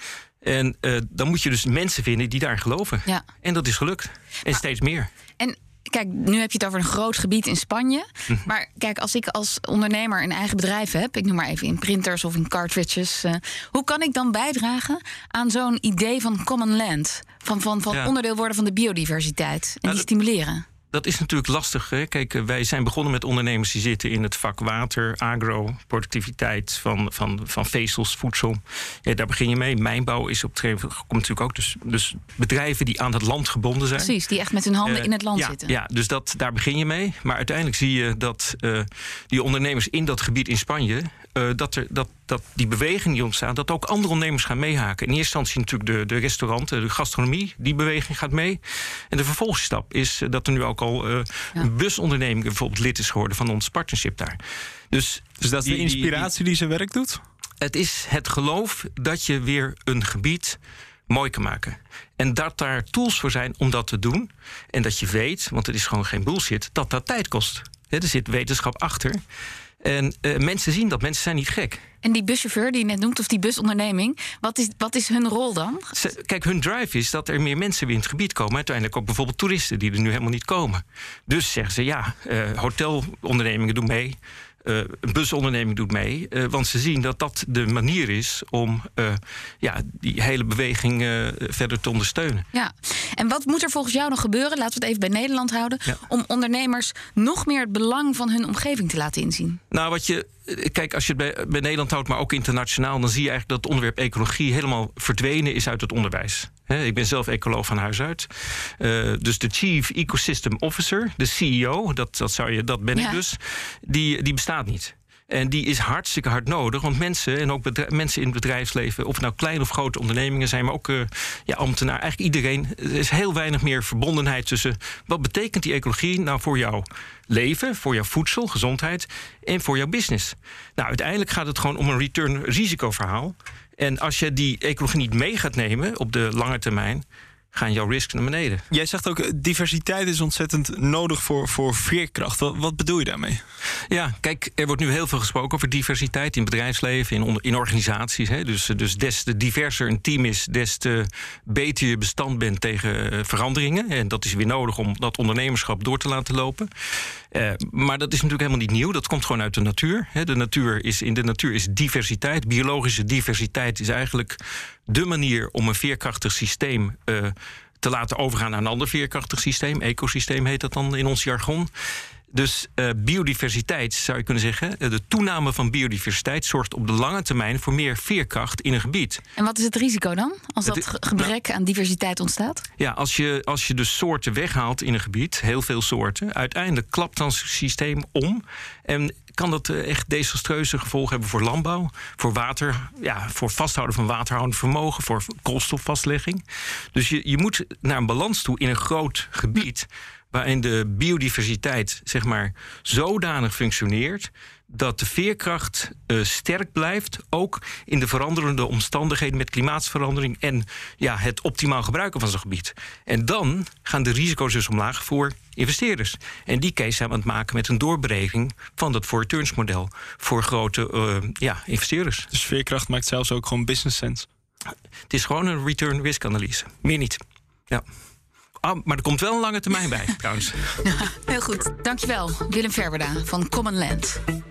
En uh, dan moet je dus mensen vinden die daar geloven. Ja. En dat is gelukt. En steeds meer. En kijk, nu heb je het over een groot gebied in Spanje. Mhm. Maar kijk, als ik als ondernemer een eigen bedrijf heb, ik noem maar even in printers of in cartridges, uh, hoe kan ik dan bijdragen aan zo'n idee van common land? Van, van, van Ja. onderdeel worden van de biodiversiteit en Nou, die stimuleren. Dat is natuurlijk lastig. Hè? Kijk, eh, wij zijn begonnen met ondernemers die zitten in het vak water, agro, productiviteit van, van, van vezels, voedsel. Ja, daar begin je mee. Mijnbouw is op het gegeven komt natuurlijk ook. Dus, dus bedrijven die aan het land gebonden zijn. Precies, die echt met hun handen Eh, in het land ja, zitten. Ja, dus dat, daar begin je mee. Maar uiteindelijk zie je dat eh, die ondernemers in dat gebied in Spanje... eh, dat, er, dat, dat die beweging die ontstaat, dat ook andere ondernemers gaan meehaken. In eerste instantie natuurlijk de, de restauranten, de gastronomie, die beweging gaat mee. En de vervolgstap is eh, dat er nu ook al eh, Ja. een busonderneming bijvoorbeeld lid is geworden van ons partnership daar. Dus, Dus dat is die- de die- die- inspiratie die zijn werk doet? het is het geloof dat je weer een gebied mooi kan maken. En dat daar tools voor zijn om dat te doen. En dat je weet, want het is gewoon geen bullshit, dat dat tijd kost. Hè, er zit wetenschap achter. En eh, mensen zien dat, mensen zijn niet gek. En die buschauffeur die je net noemt, of die busonderneming, wat is, wat is hun rol dan? Ze- kijk, hun drive is dat er meer mensen weer in het gebied komen. Uiteindelijk ook bijvoorbeeld toeristen die er nu helemaal niet komen. Dus zeggen ze ja, eh, hotelondernemingen doen mee. Eh, een busonderneming doet mee. eh, want ze zien dat dat de manier is om eh, ja, die hele beweging verder te ondersteunen. Ja, en wat moet er volgens jou nog gebeuren? Laten we het even bij Nederland houden. Ja. Om ondernemers nog meer het belang van hun omgeving te laten inzien. Nou, wat je. Kijk, als je het bij, bij Nederland houdt, maar ook internationaal, dan zie je eigenlijk dat het onderwerp ecologie helemaal verdwenen is uit het onderwijs. Ik ben zelf ecoloog van huis uit. Eh, dus de Chief Ecosystem Officer, de CEO, dat, dat, zou je, dat ben Ja. ik dus, die, die bestaat niet. En die is hartstikke hard nodig. Want mensen, en ook mensen in het bedrijfsleven, of nou kleine of grote ondernemingen zijn, maar ook eh, ja, ambtenaar, eigenlijk iedereen. Er is heel weinig meer verbondenheid tussen wat betekent die ecologie nou voor jouw leven, voor jouw voedsel, gezondheid en voor jouw business. Nou, uiteindelijk gaat het gewoon om een return-risicoverhaal. En als je die ecologie niet mee gaat nemen op de lange termijn, gaan jouw risks naar beneden. Jij zegt ook, eh, diversiteit is ontzettend nodig voor, voor veerkracht. Wat, wat bedoel je daarmee? Ja, kijk, er wordt nu heel veel gesproken over diversiteit in bedrijfsleven, in, in organisaties. Hè. Dus, dus des te diverser een team is, des te beter je bestand bent tegen eh, veranderingen. En dat is weer nodig om dat ondernemerschap door te laten lopen. Eh, maar dat is natuurlijk helemaal niet nieuw. Dat komt gewoon uit de natuur. Hè. De natuur is, in de natuur is diversiteit. Biologische diversiteit is eigenlijk de manier om een veerkrachtig systeem eh, te laten overgaan naar een ander veerkrachtig systeem. Ecosysteem heet dat dan in ons jargon. Dus eh, biodiversiteit, zou je kunnen zeggen, eh, de toename van biodiversiteit zorgt op de lange termijn voor meer veerkracht in een gebied. En wat is het risico dan? Als dat Het- gebrek aan diversiteit ontstaat? Ja, als je, als je dus soorten weghaalt in een gebied, heel veel soorten, uiteindelijk klapt dan het systeem om. En kan dat eh, echt desastreuze gevolgen hebben voor landbouw, voor water, ja, voor vasthouden van waterhoudend vermogen, voor koolstofvastlegging. Dus je, je moet naar een balans toe in een groot gebied waarin de biodiversiteit zeg maar zodanig functioneert dat de veerkracht eh, sterk blijft, ook in de veranderende omstandigheden met klimaatsverandering en ja, het optimaal gebruiken van zo'n gebied. En dan gaan de risico's dus omlaag voor investeerders. En die case zijn we aan het maken met een doorbreking van dat returns model voor grote eh, ja, investeerders. Dus veerkracht maakt zelfs ook gewoon business sense. Het is gewoon een return risk analyse, meer niet. Ja. Ah, maar er komt wel een lange termijn bij, trouwens. Heel goed, dankjewel. Willem Verberda van Common Land.